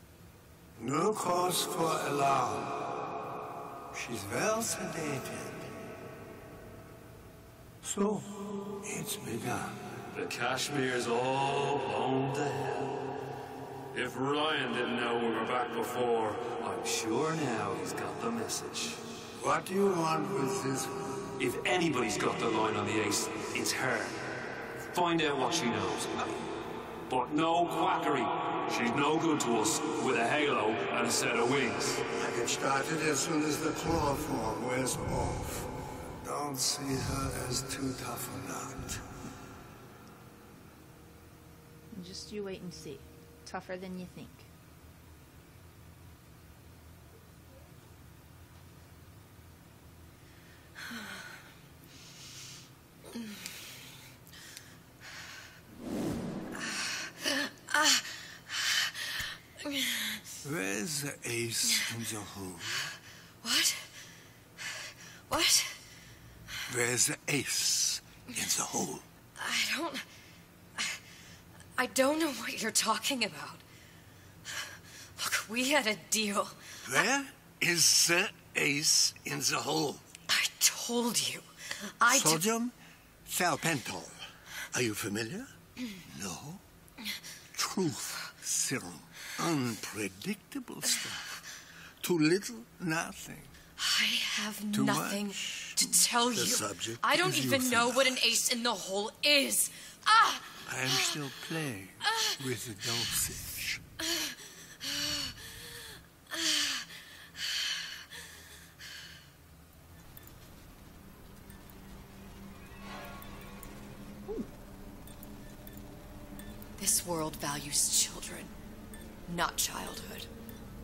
No cause for alarm. She's well sedated. So, it's begun. The Kashmir's all blown to hell. If Ryan didn't know we were back before, I'm sure now he's got the message. What do you want with this one? If anybody's got the line on the ace, it's her. Find out what she knows. But no quackery. She's no good to us with a halo and a set of wings. I get started as soon as the chloroform wears off. Don't see her as too tough a nut. Just you wait and see. Tougher than you think. Where's the ace in the hole? What? What? Where's the ace in the hole? I don't. I don't know what you're talking about. Look, we had a deal. Where is the ace in the hole? I told you. I Sodium thiopental. Are you familiar? Mm. No. Truth serum. Unpredictable stuff. Too little, nothing. I have Too nothing much. to tell The you. subject I don't even know what an ace in the hole is. Ah! I am still playing with the dosage. This world values children, not childhood.